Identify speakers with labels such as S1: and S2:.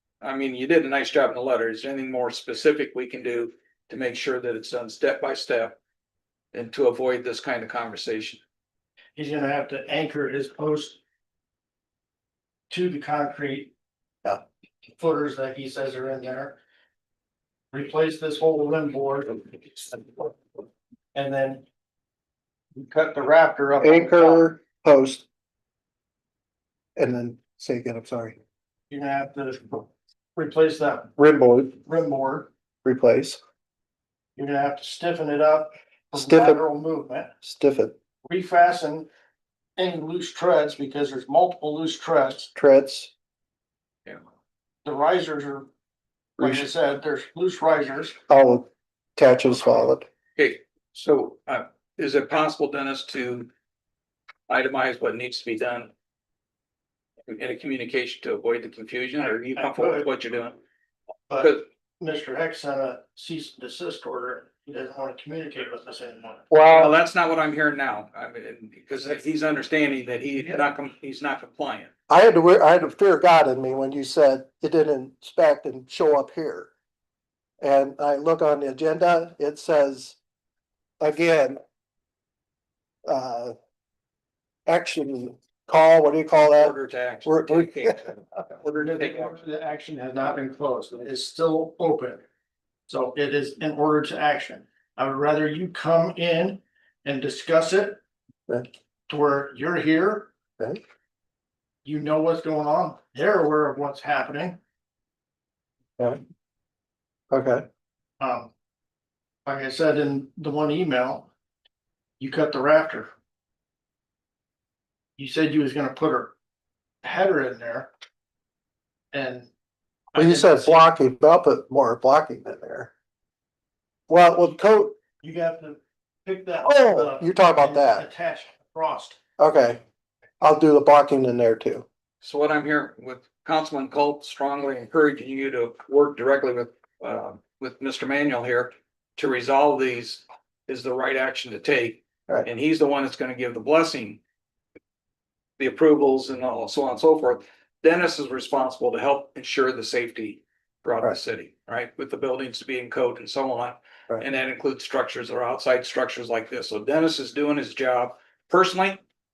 S1: I mean, you did a nice job in the letter. Is there anything more specific we can do to make sure that it's done step by step? And to avoid this kind of conversation?
S2: he's gonna have to anchor his post. To the concrete.
S1: Yeah.
S2: Footers that he says are in there. Replace this whole limb board. And then. Cut the rafter up. on the top.
S3: anchor, post. And then say again, I'm sorry,
S2: You're gonna have to replace that
S3: rim board,
S2: rim board,
S3: replace,
S2: you're gonna have to stiffen it up. for
S3: Stiffen.
S2: Lateral movement.
S3: stiff it,
S2: refasten any loose treads because there's multiple loose treads.
S3: treads,
S1: Yeah.
S2: The risers are, like I said, there's loose risers.
S3: all attached and solid.
S1: Okay, so uh, is it possible, Dennis, to itemize what needs to be done? In a communication to avoid the confusion, or are you comfortable with what you're doing?
S2: But
S1: Because
S2: Mr. Hex sent a cease and desist order. He doesn't want to communicate with us anymore.
S1: well,
S3: Well,
S1: that's not what I'm hearing now, I mean, because he's understanding that he not, com- he's not compliant.
S3: I had to, wear- I had a fear of God in me when you said it didn't inspect and show up here. And I look on the agenda, it says, again. Uh. Action call, what do you call that?
S1: Order to act.
S3: We're- we're-
S1: Take action. Order to take action.
S2: The action has not been closed. It is still open. So it is in order to action. I would rather you come in and discuss it
S3: Okay.
S2: to where you're here.
S3: Okay.
S2: You know what's going on. They're aware of what's happening.
S3: Okay,
S2: Um. Like I said in the one email. You cut the rafter. You said you was gonna put a header in there. And. I
S3: well, you
S2: didn't
S3: said
S2: see-
S3: blocking, but I'll put more blocking in there. Well, well, code,
S2: You got to pick that.
S3: Oh,
S2: up
S3: you're talking about
S2: and
S3: that.
S2: Attach frost.
S3: Okay. I'll do the blocking in there too.
S1: So what I'm hearing with Councilman Colt strongly encouraging you to work directly with, uh, with Mr. Manuel here to resolve these is the right action to take.
S3: Right.
S1: And he's the one that's gonna give the blessing, the approvals and all, so on and so forth. Dennis is responsible to help ensure the safety throughout the
S3: Right.
S1: city, right? With the buildings to be in code and so on.
S3: Right.
S1: And that includes structures or outside structures like this. So Dennis is doing his job. Personally,